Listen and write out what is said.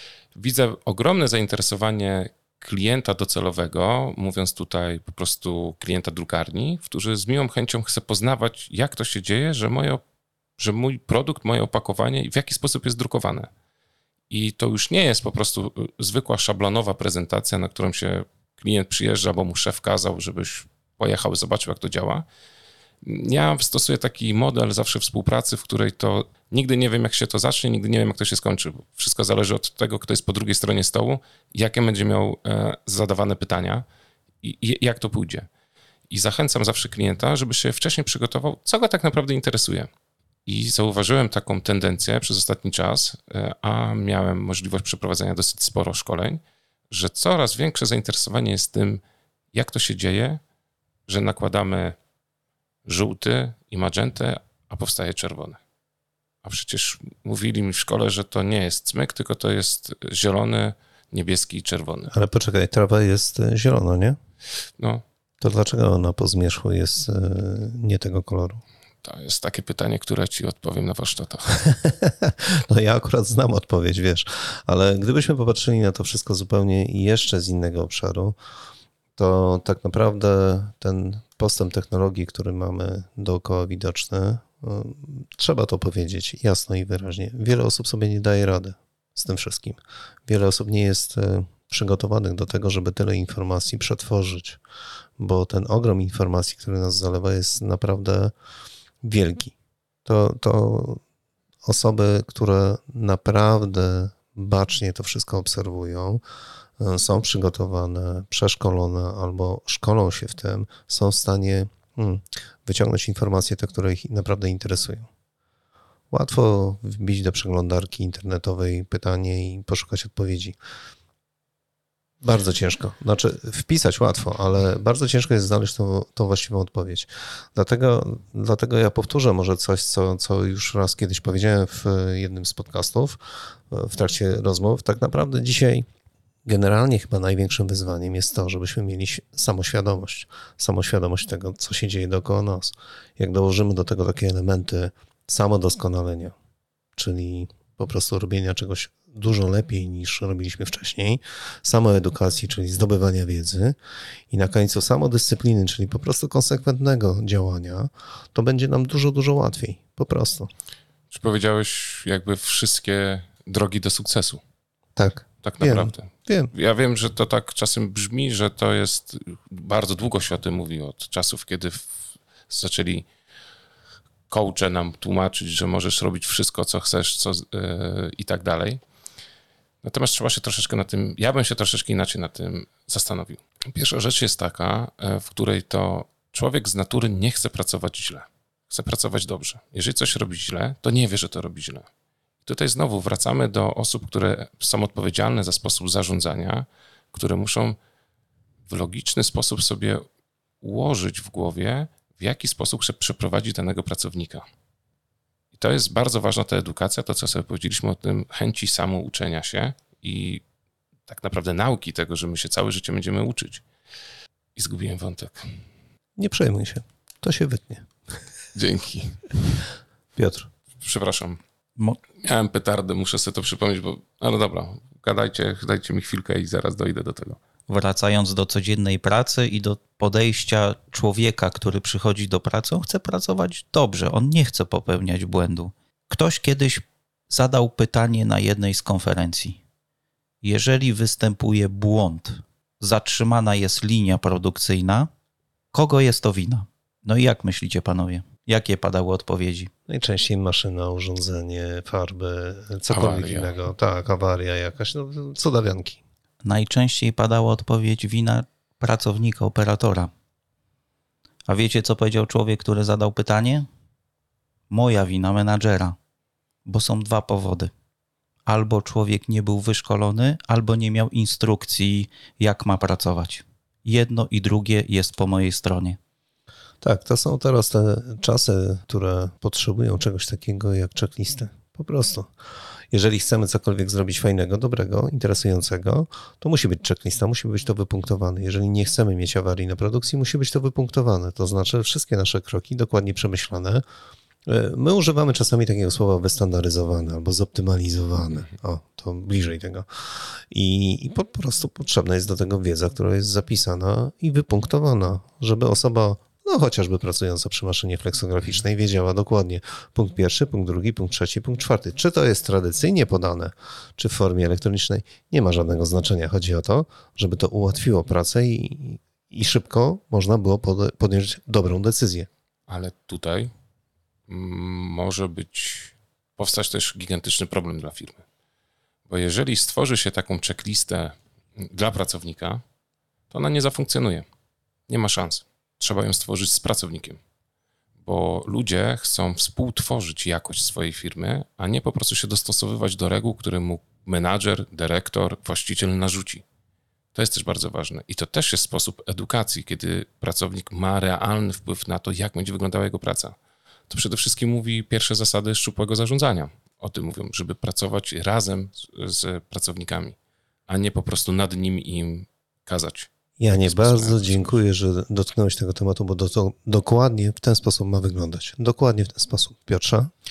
widzę ogromne zainteresowanie klienta docelowego, mówiąc tutaj po prostu klienta drukarni, który z miłą chęcią chce poznawać, jak to się dzieje, że, moje, że mój produkt, moje opakowanie w jaki sposób jest drukowane. I to już nie jest po prostu zwykła szablonowa prezentacja, na którą się klient przyjeżdża, bo mu szef kazał, żebyś pojechał zobaczył, jak to działa. Ja stosuję taki model zawsze współpracy, w której to nigdy nie wiem, jak się to zacznie, nigdy nie wiem, jak to się skończy. Wszystko zależy od tego, kto jest po drugiej stronie stołu, jakie będzie miał e, zadawane pytania i, i jak to pójdzie. I zachęcam zawsze klienta, żeby się wcześniej przygotował, co go tak naprawdę interesuje. I zauważyłem taką tendencję przez ostatni czas, e, a miałem możliwość przeprowadzenia dosyć sporo szkoleń, że coraz większe zainteresowanie jest tym, jak to się dzieje, że nakładamy żółty i magentę, a powstaje czerwony. A przecież mówili mi w szkole, że to nie jest cmyk, tylko to jest zielony, niebieski i czerwony. Ale poczekaj, trawa jest e, zielona, nie? No, To dlaczego ona po zmierzchu jest e, nie tego koloru? to jest takie pytanie, które ci odpowiem na warsztatach. No ja akurat znam odpowiedź, wiesz, ale gdybyśmy popatrzyli na to wszystko zupełnie jeszcze z innego obszaru, to tak naprawdę ten postęp technologii, który mamy dookoła widoczny, y, trzeba to powiedzieć jasno i wyraźnie. Wiele osób sobie nie daje rady z tym wszystkim. Wiele osób nie jest y, przygotowanych do tego, żeby tyle informacji przetworzyć, bo ten ogrom informacji, który nas zalewa, jest naprawdę wielki. To, to osoby, które naprawdę bacznie to wszystko obserwują, są przygotowane, przeszkolone albo szkolą się w tym, są w stanie hmm, wyciągnąć informacje, te, które ich naprawdę interesują. Łatwo wbić do przeglądarki internetowej pytanie i poszukać odpowiedzi. Bardzo ciężko. Znaczy, wpisać łatwo, ale bardzo ciężko jest znaleźć tą, tą właściwą odpowiedź. Dlatego, dlatego ja powtórzę może coś, co, co już raz kiedyś powiedziałem w jednym z podcastów w trakcie rozmów. Tak naprawdę dzisiaj generalnie chyba największym wyzwaniem jest to, żebyśmy mieli samoświadomość. Samoświadomość tego, co się dzieje dookoła nas. Jak dołożymy do tego takie elementy samodoskonalenia, czyli po prostu robienia czegoś dużo lepiej niż robiliśmy wcześniej, samoedukacji, czyli zdobywania wiedzy i na końcu samodyscypliny, czyli po prostu konsekwentnego działania, to będzie nam dużo, dużo łatwiej. Po prostu. Czy powiedziałeś jakby wszystkie drogi do sukcesu? Tak. Tak naprawdę. Wiem. Ja wiem, że to tak czasem brzmi, że to jest, bardzo długo się o tym mówi, od czasów, kiedy zaczęli coache nam tłumaczyć, że możesz robić wszystko, co chcesz co, yy, i tak dalej. Natomiast trzeba się troszeczkę na tym, ja bym się troszeczkę inaczej na tym zastanowił. Pierwsza rzecz jest taka, e, w której to człowiek z natury nie chce pracować źle. Chce pracować dobrze. Jeżeli coś robi źle, to nie wie, że to robi źle. I tutaj znowu wracamy do osób, które są odpowiedzialne za sposób zarządzania, które muszą w logiczny sposób sobie ułożyć w głowie, w jaki sposób chce przeprowadzić danego pracownika. I to jest bardzo ważna ta edukacja, to co sobie powiedzieliśmy o tym chęci samouczenia się i tak naprawdę nauki tego, że my się całe życie będziemy uczyć. I zgubiłem wątek. Nie przejmuj się. To się wytnie. Dzięki. Piotr. Przepraszam. Mo Miałem petardę, muszę sobie to przypomnieć, bo. No dobra, gadajcie, dajcie mi chwilkę i zaraz dojdę do tego wracając do codziennej pracy i do podejścia człowieka, który przychodzi do pracy, on chce pracować dobrze, on nie chce popełniać błędu. Ktoś kiedyś zadał pytanie na jednej z konferencji. Jeżeli występuje błąd, zatrzymana jest linia produkcyjna, kogo jest to wina? No i jak myślicie, panowie? Jakie padały odpowiedzi? Najczęściej maszyna, urządzenie, farby, cokolwiek awaria. innego. Tak, awaria jakaś, no, cudawianki najczęściej padała odpowiedź wina pracownika, operatora. A wiecie, co powiedział człowiek, który zadał pytanie? Moja wina menadżera, bo są dwa powody. Albo człowiek nie był wyszkolony, albo nie miał instrukcji, jak ma pracować. Jedno i drugie jest po mojej stronie. Tak, to są teraz te czasy, które potrzebują czegoś takiego jak checklisty. Po prostu jeżeli chcemy cokolwiek zrobić fajnego, dobrego, interesującego, to musi być checklista, musi być to wypunktowane. Jeżeli nie chcemy mieć awarii na produkcji, musi być to wypunktowane. To znaczy wszystkie nasze kroki dokładnie przemyślane. E, my używamy czasami takiego słowa wystandaryzowane albo zoptymalizowane. O, to bliżej tego. I, I, po prostu potrzebna jest do tego wiedza, która jest zapisana i wypunktowana, żeby osoba no chociażby pracująca przy maszynie fleksograficznej, wiedziała dokładnie punkt pierwszy, punkt drugi, punkt trzeci, punkt czwarty. Czy to jest tradycyjnie podane, czy w formie elektronicznej, nie ma żadnego znaczenia. Chodzi o to, żeby to ułatwiło pracę i, i szybko można było podjąć dobrą decyzję. Ale tutaj może być, powstać też gigantyczny problem dla firmy. Bo jeżeli stworzy się taką checklistę dla pracownika, to ona nie zafunkcjonuje. Nie ma szans trzeba ją stworzyć z pracownikiem. Bo ludzie chcą współtworzyć jakość swojej firmy, a nie po prostu się dostosowywać do reguł, które mu menadżer, dyrektor, właściciel narzuci. To jest też bardzo ważne. I to też jest sposób edukacji, kiedy pracownik ma realny wpływ na to, jak będzie wyglądała jego praca. To przede wszystkim mówi pierwsze zasady szczupłego zarządzania. O tym mówią, żeby pracować razem z, z pracownikami, a nie po prostu nad nim im kazać. Ja nie bardzo dziękuję, że dotknąłeś tego tematu, bo do, to, dokładnie w ten sposób ma wyglądać. Dokładnie w ten sposób. Piotrze?